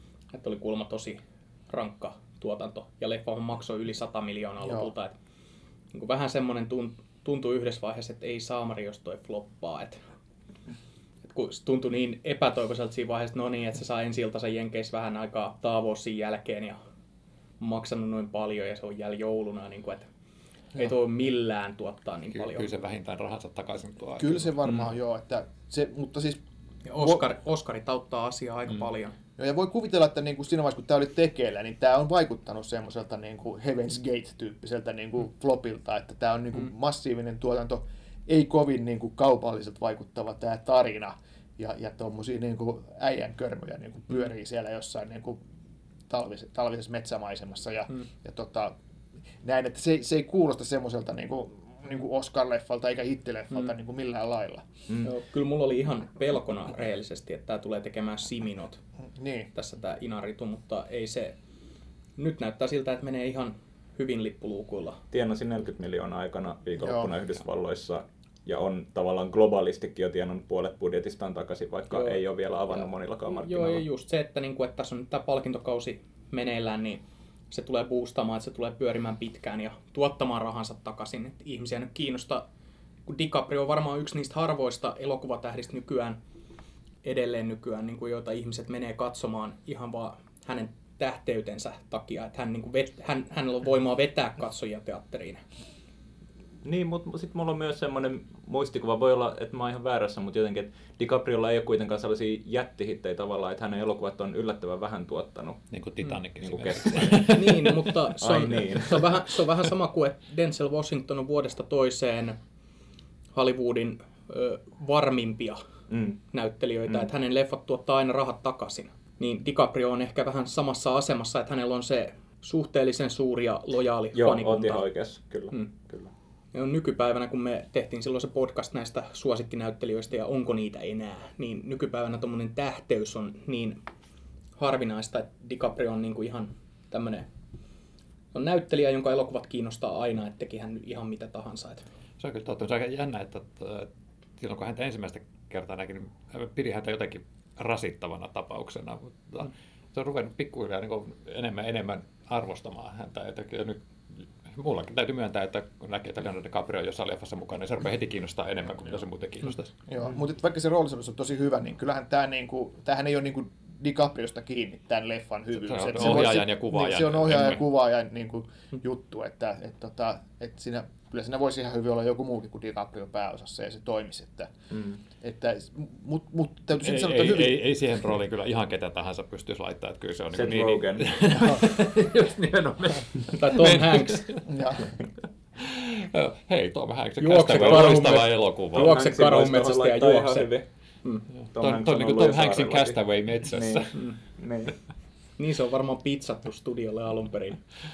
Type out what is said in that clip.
Että oli kuulemma tosi rankka tuotanto ja leffa maksoi yli 100 miljoonaa Joo. lopulta. Et, niin kuin vähän semmoinen tunt, tuntui yhdessä vaiheessa, että ei saamari, jos toi floppaa. Et, et kun se tuntui niin epätoivoiselta siinä vaiheessa, että no niin, että se saa ensi iltansa Jenkeissä vähän aikaa taavoisin jälkeen ja maksanut noin paljon ja se on jäl jouluna, niin kuin, että ei tuo millään tuottaa niin Kyllä, paljon. kyllä se vähintään rahansa takaisin tuo. Kyllä se varmaan mm. joo, että se, mutta siis Ja Oscar, Oscarit auttaa asiaa aika mm. paljon. Joo, ja voi kuvitella, että niin kuin siinä vaiheessa, kun tämä oli tekeillä, niin tämä on vaikuttanut semmoiselta niin kuin Heaven's Gate-tyyppiseltä niin kuin flopilta, että tämä on niin kuin Mm. massiivinen tuotanto, ei kovin niin kuin kaupalliselta vaikuttava tämä tarina, ja, ja tuommoisia niin kuin äijän körmyjä niin kuin pyörii siellä jossain niin kuin talvis, talvisessa metsämaisemassa, ja, Mm. ja tota, näin, että se, se ei kuulosta semmoiselta niin kuin, niin kuin Oscar-leffalta eikä hittileffalta Mm. niin kuin millään lailla. Mm. Joo, kyllä mulla oli ihan pelkona rehellisesti, että tämä tulee tekemään Siminot Niin, tässä tämä Inaritu, mutta ei se... Nyt näyttää siltä, että menee ihan hyvin lippuluukuilla. Tienasi 40 miljoonaa aikana viikonloppuna Joo. Yhdysvalloissa ja on tavallaan globaalistikin jo tienannut puolet budjetistaan takaisin, vaikka Joo. ei ole vielä avannut Ja- monillakaan Joo, markkinoilla. ja just se, että, niinku, että tässä on nyt tämä palkintokausi meneillään, niin se tulee boostaamaan, että se tulee pyörimään pitkään ja tuottamaan rahansa takaisin. Että ihmisiä nyt kiinnostaa, kun DiCaprio on varmaan yksi niistä harvoista elokuvatähdistä nykyään, edelleen nykyään, niin kuin joita ihmiset menee katsomaan ihan vaan hänen tähteytensä takia, että hän, niin kuin vet, hän, hänellä on voimaa vetää katsojia teatteriin. Niin, mutta sitten mulla on myös semmoinen muistikuva, voi olla, että mä oon ihan väärässä, mutta jotenkin, että DiCapriolla ei ole kuitenkaan sellaisia jättihittejä tavallaan, että hänen elokuvat on yllättävän vähän tuottanut. Niin kuin Titanic Niin kuin niin, mutta se on, niin. se, on vähän, se on vähän sama kuin, että Denzel Washington on vuodesta toiseen Hollywoodin ö, varmimpia Mm. näyttelijöitä, Mm. että hänen leffat tuottaa aina rahat takaisin. Niin DiCaprio on ehkä vähän samassa asemassa, että hänellä on se suhteellisen suuri ja lojaali Joo, fanikunta. ihan oikeassa, kyllä. Mm. kyllä. Ja nykypäivänä, kun me tehtiin silloin se podcast näistä suosikkinäyttelijöistä ja onko niitä enää, niin nykypäivänä tuommoinen tähteys on niin harvinaista, että DiCaprio on niinku ihan tämmöinen on näyttelijä, jonka elokuvat kiinnostaa aina, että teki hän ihan mitä tahansa. Että Se on kyllä totta. Se on aika jännä, että että silloin kun häntä ensimmäistä kertaa näki, niin pidi häntä jotenkin rasittavana tapauksena, mutta Mm. se on ruvennut pikkuhiljaa niin enemmän enemmän arvostamaan häntä. Kyllä nyt mullakin täytyy myöntää, että kun näkee, että Leonardo DiCaprio on jossain leffassa mukana, niin se rupeaa heti kiinnostaa enemmän kuin mitä se muuten kiinnostaisi. Joo, mutta vaikka se roolisuus on tosi hyvä, niin kyllähän tämä niinku, tämähän ei ole niinku DiCapriosta kiinni tämän leffan hyvyys. Se on ohjaajan voisi- ja kuvaajan Niin, se on ohjaajan ja kuvaajan niinku, juttu, että et, tota, et siinä, kyllä siinä voisi ihan hyvin olla joku muukin kuin DiCaprio pääosassa ja se toimisi. Että, Mm. että, mut, mut täytyy Ei, sanoa, ei, hyvin. ei, ei, siihen rooliin kyllä ihan ketä tahansa pystyisi laittamaan, että kyllä se on Seth niin, Rogen. Just nimenomaan. tai Tom Hanks. Ja, Hei, Tom Hanks, Juokse Castaway, karhun loistava elokuva. Juokse karhunmetsästä tuohon ja juokse. Mm. Tom Hanks toi on niin kuin Tom Hanksin. Castaway metsässä. Niin. niin. Niin se on varmaan pizzattu studiolle alun perin.